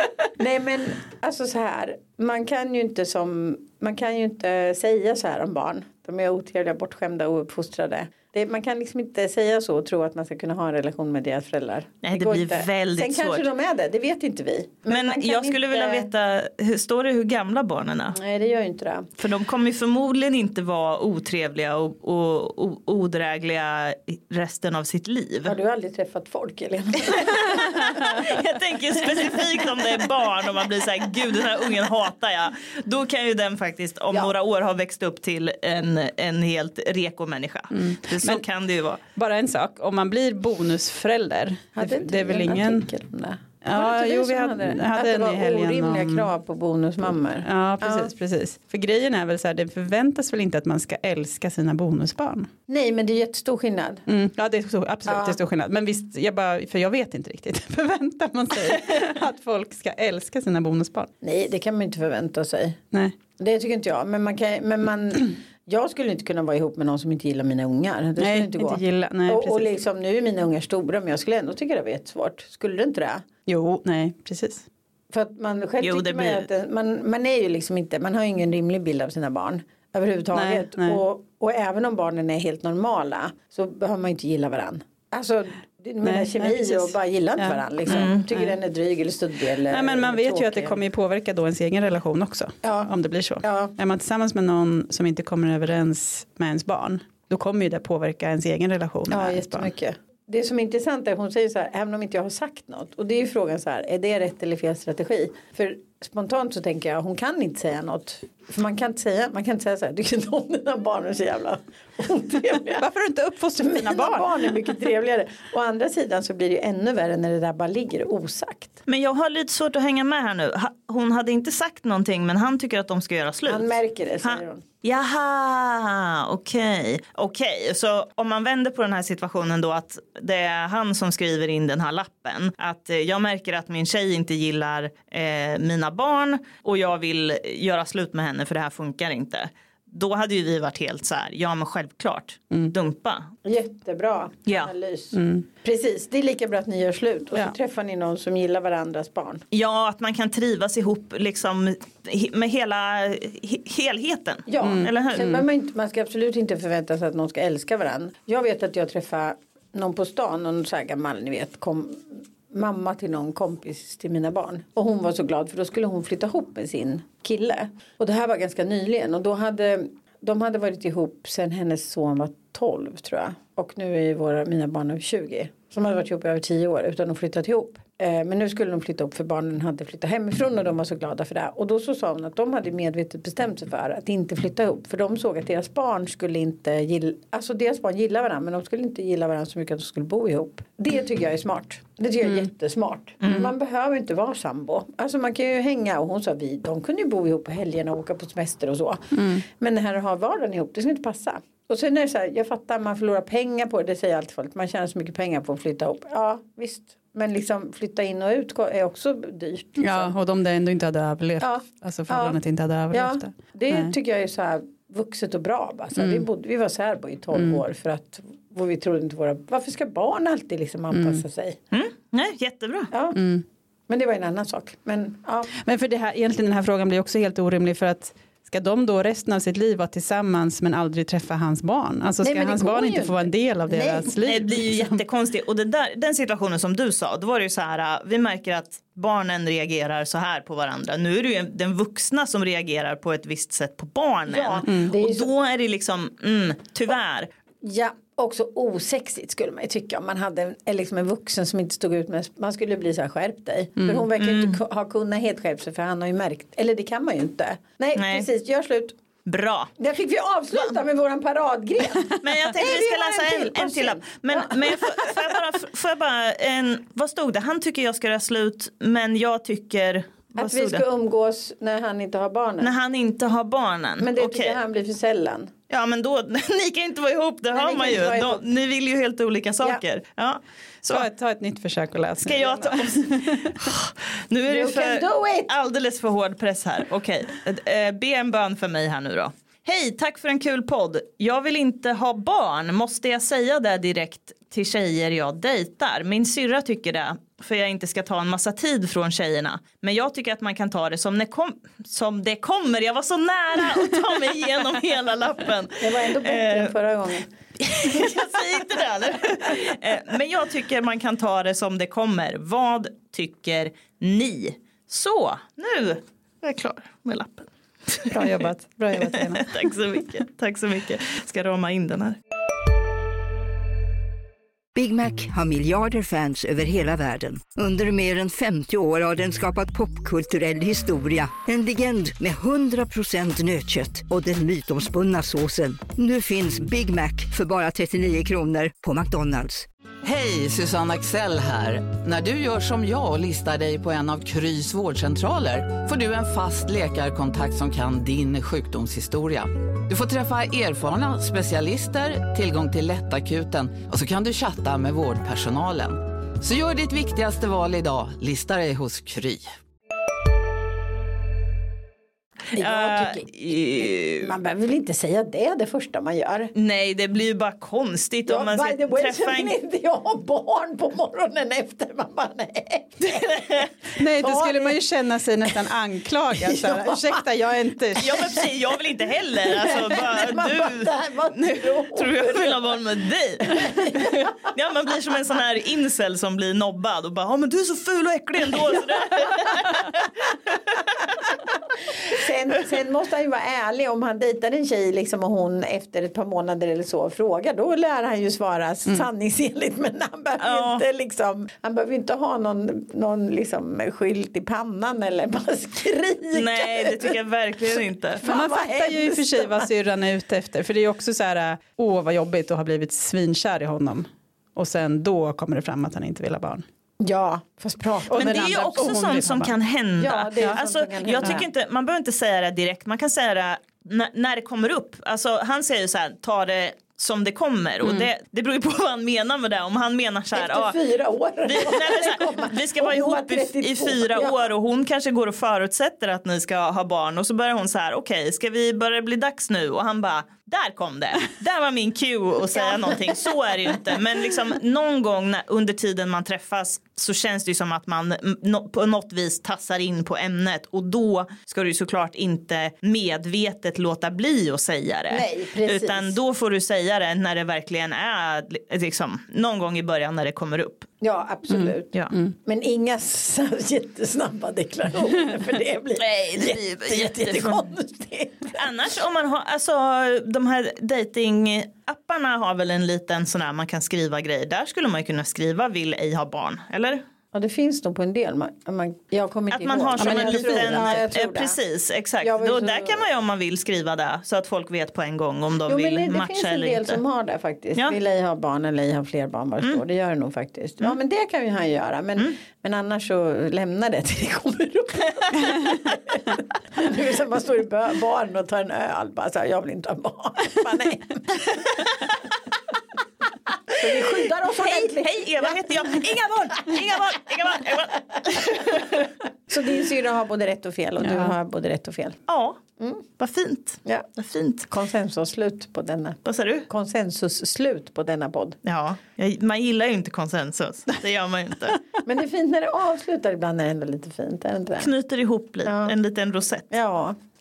Nej men alltså så här. Man kan ju inte som man kan ju inte säga så här om barn. De är otrevliga, bortskämda och uppfostrade. Det, man kan liksom inte säga så och tro att man ska kunna ha en relation med deras föräldrar. Nej, det går blir inte. väldigt Sen kanske svårt. de är det, det vet inte vi. Men kan jag skulle inte- vilja veta, hur, står det hur gamla barnen är? Nej det gör ju inte det. För de kommer ju förmodligen inte vara otrevliga och, och, och odrägliga resten av sitt liv. Har du aldrig träffat folk Elena? Jag tänker specifikt om det är barn och man blir så här, gud den här ungen hatar jag. Då kan ju den faktiskt om Ja. några år ha växt upp till en, en helt reko människa. Det, så Men- kan det ju vara. Bara en sak, om man blir bonusförälder, Hade det, det är väl en ingen... Ja, jo, vi hade- hade Att det en var orimliga om- krav på bonusmammor. Ja, precis, precis. För grejen är väl så här, det förväntas väl inte att man ska älska sina bonusbarn. Nej men det är jättestor skillnad. Mm, ja, det är så, absolut, Ja. det är stor skillnad. Men visst, jag bara, för jag vet inte riktigt. Förväntar man sig att folk ska älska sina bonusbarn? Nej det kan man inte förvänta sig. Nej. Det tycker inte jag. Men man kan, men man, jag skulle inte kunna vara ihop med någon som inte gillar mina ungar. Det skulle Nej, inte gå. inte gilla- nej, och, och liksom, nu är mina ungar stora men jag skulle ändå tycka det var jättesvårt. Skulle det inte det? Jo, nej, precis. För att man själv Jo, tycker man, blir- att man, man är ju liksom inte, man har ju ingen rimlig bild av sina barn. Överhuvudtaget. Nej, nej. Och, och även om barnen är helt normala så behöver man ju inte gilla varandra. Alltså menar nej, kemi precis. och bara gilla inte Ja. varandra. Liksom. Tycker nej. den är dryg eller studdig eller Nej, men man vet ju att det tråkig. kommer ju påverka då ens egen relation också. Ja. Om det blir så. Ja. Är man tillsammans med någon som inte kommer överens med ens barn. Då kommer ju det påverka ens egen relation med Ja, ens barn. Det som är intressant är att hon säger så här, även om inte jag har sagt något. Och det är ju frågan så här, är det rätt eller fel strategi? För spontant så tänker jag, hon kan inte säga något. För man kan inte säga, man kan inte säga så här, du kan inte om dina barn är så jävla otrevliga. Varför har du inte uppfostrat Mina dina barn? barn är mycket trevligare. Å andra sidan så blir det ju ännu värre när det där bara ligger osagt. Men jag har lite svårt att hänga med här nu. Hon hade inte sagt någonting men han tycker att de ska göra slut. Han märker det säger Han- hon. Jaha, okej. Okej, så om man vänder på den här situationen då att det är han som skriver in den här lappen. Att eh, jag märker att min tjej inte gillar eh, mina barn och jag vill göra slut med henne för det här funkar inte. Då hade ju vi varit helt så här, ja men självklart, dumpa. Jättebra Ja. analys. Precis, det är lika bra att ni gör slut. Och Ja. så träffar ni någon som gillar varandras barn. Ja, att man kan trivas ihop liksom med hela he- helheten. Ja, Eller hur? Sen behöver man, inte, man ska absolut inte förvänta sig att någon ska älska varandra. Jag vet att jag träffade någon på stan, någon så här gammal, ni vet, kom, mamma till någon kompis till mina barn. Och hon var så glad för då skulle hon flytta ihop med sin kille. Och det här var ganska nyligen och då hade de hade varit ihop sen hennes son var 12 tror jag. Och nu är våra, mina barn över 20. Så de hade varit ihop i över 10 år utan att flyttat ihop. Eh, men nu skulle de flytta upp för barnen hade flyttat hemifrån och de var så glada för det. Och då så sa hon att de hade medvetet bestämt sig för att inte flytta ihop. För de såg att deras barn skulle inte gilla, alltså deras barn gillar varandra men de skulle inte gilla varandra så mycket att de skulle bo ihop. Det tycker jag är smart. Det tycker jag är jättesmart. Man behöver inte vara sambo. Alltså man kan ju hänga och hon sa vi, de kunde ju bo ihop på helgerna och åka på semester och så. Men det här att ha vardagen ihop, det ska inte passa. Och sen är det så här, jag fattar man förlorar pengar på det, det säger alltid folk. Man tjänar så mycket pengar på att flytta ihop. Ja visst, men liksom flytta in och ut är också dyrt. Liksom. Ja, och de det ändå inte hade överlevt. Ja. Alltså förhållandet inte hade överlevt Ja, det. Nej. tycker jag är så här vuxet och bra. Bara. Så här, Mm. vi, bodde, vi var särbo i 12 år för att vi trodde inte våra, varför ska barn alltid liksom anpassa sig? Mm? Nej, jättebra. Ja. Mm. Men det var en annan sak. Men ja, Men för det här, egentligen den här frågan blir också helt orimlig för att ska de då resten av sitt liv vara tillsammans men aldrig träffa hans barn? Alltså Nej, ska det hans barn inte få vara en del av Nej, deras liv? Nej, det blir ju jättekonstigt. Och det där, den situationen som du sa, då var det ju så här, äh, vi märker att barnen reagerar så här på varandra. Nu är det ju den vuxna som reagerar på ett visst sätt på barnen. Ja, mm. det är ju Och då är det liksom, mm, tyvärr. ja, också osexigt skulle man ju tycka om man hade en, en liksom en vuxen som inte stod ut med, man skulle bli så här skärp dig. Mm. För hon verkar ju inte ha kunnat helt skärpt sig för han har ju märkt, eller det kan man ju inte. Nej, Nej. precis, gör slut. Bra. Där fick vi avsluta med våran paradgren. Men jag tänkte Nej, vi ska läsa en till. en till. lapp. Men, Ja. men får, får jag bara, får jag bara en, vad stod det? Han tycker jag ska göra slut men jag tycker, vad Att vi ska det? umgås när han inte har barnen. När han inte har barnen. Men det tycker han blir för sällan. Ja men då, ni kan inte vara ihop, det hör man ju. De, ni vill ju helt olika saker. Ja. Så, Ta, ett- ta ett nytt försök och läs. ska jag ta... nu är det för, alldeles för hård press här. Okej, Eh, be en bön för mig här nu då. Hej, tack för en kul podd. Jag vill inte ha barn, måste jag säga det direkt till tjejer jag dejtar. Min syrra tycker det för jag inte ska ta en massa tid från tjejerna. Men jag tycker att man kan ta det som, det kom, som det kommer. Jag var så nära att ta mig igenom hela lappen. Det var ändå bättre Eh, än förra gången. jag säger inte det eller? Eh, Men jag tycker man kan ta det som det kommer. Vad tycker ni? Så, nu är jag klar med lappen. Bra jobbat. Bra jobbat Lena. Tack så mycket. Tack så mycket. Ska rama in den här. Big Mac har miljarder fans över hela världen. Under mer än 50 år har den skapat popkulturell historia. En legend med 100% nötkött och den mytomspunna såsen. Nu finns Big Mac för bara 39 kronor på McDonalds. Hej, Susanne Axel här. När du gör som jag och listar dig på en av Krys vårdcentraler får du en fast läkarkontakt som kan din sjukdomshistoria. Du får träffa erfarna specialister, tillgång till lättakuten och så kan du chatta med vårdpersonalen. Så gör ditt viktigaste val idag, lista dig hos Kry. Jag tycker, man behöver väl inte säga det det första man gör. Nej, det blir ju bara konstigt Ja, om man ska way, träffa en... inte jag ha barn på morgonen efter. Man bara, nej. Nej, då skulle man ju känna sig nästan anklagad. Så här, Ja. Ursäkta, jag är inte... Ja men precis, jag vill inte heller. Alltså, bara, bara, du var tråkigt. tror jag vill ha barn med dig. Ja man blir som en sån här incel som blir nobbad och bara, ja men du är så ful och äcklig ändå. Så det... Sen, sen måste han ju vara ärlig om han dejtar en tjej liksom, och hon efter ett par månader eller så frågar då lär han ju svara sanningsenligt men han behöver ju Ja. inte liksom han behöver inte ha någon, någon liksom skylt i pannan eller bara skrika. Nej det tycker jag verkligen inte. Men man fattar ju i och för sig vad syrran är ute efter. För det är ju också så här, åh vad jobbigt att ha blivit svinkär i honom. Och sen då kommer det fram att han inte vill ha barn. Ja, fast prata Men det är ju också vill sånt som kan hända. Ja, alltså, jag hända. tycker inte, man behöver inte säga det direkt, man kan säga det när, det kommer upp. Alltså, han säger ju så här, ta det som det kommer. Och det, det beror ju på vad han menar med det. Om han menar så här, efter ja, fyra år. vi, nej, här, vi ska vara ihop i, i 32, fyra ja. år och hon kanske går och förutsätter att ni ska ha barn och så börjar hon så här okej ska vi börja bli dags nu och han bara där kom det, där var min cue att säga någonting, så är det ju inte. Men liksom någon gång under tiden man träffas så känns det ju som att man på något vis tassar in på ämnet. Och då ska du såklart inte medvetet låta bli att säga det. Nej, precis. utan då får du säga det när det verkligen är liksom någon gång i början när det kommer upp. Ja, absolut. Ja. Men inga jättesnabba deklarationer för det blir Nej, det blir jätte, jätte, jättefun- jättekonstigt. Annars om man har, alltså de här datingapparna har väl en liten sån här man kan skriva grejer. Där skulle man ju kunna skriva vill ej ha barn, eller? Ja, det finns nog på en del. Man, man, jag kommer inte Att man ihåg. har som men en liten, det. Ja, eh, det. precis exakt. Då, så- där kan man ju om man vill skriva det så att folk vet på en gång om de Jo, vill det, det matcha finns en eller del inte. som har det faktiskt. Ja. Mm. Vill ej ha barn eller ej ha fler barn det står. Det gör det nog faktiskt. Ja men det kan ju han göra. Men, men annars så lämna det till det kommer upp. nu är det som man står i baren och tar en öl. Bara så här, jag vill inte ha barn. Bara, nej. så vi skyddar oss Hej, ordentligt. hej Eva heter jag. Inga barn, inga barn, inga barn. Inga barn. Så din syrra har både rätt och fel och du Ja. har både rätt och fel. Ja, vad fint. Ja. Vad fint. Konsensus slut på denna. Vad sa du? Konsensus slut på denna podd. Ja, man gillar ju inte konsensus. Det gör man ju inte. Men det är fint när det avslutar ibland är det ändå lite fint. Är det inte det? Knyter ihop lite, Ja. en liten rosett. Ja,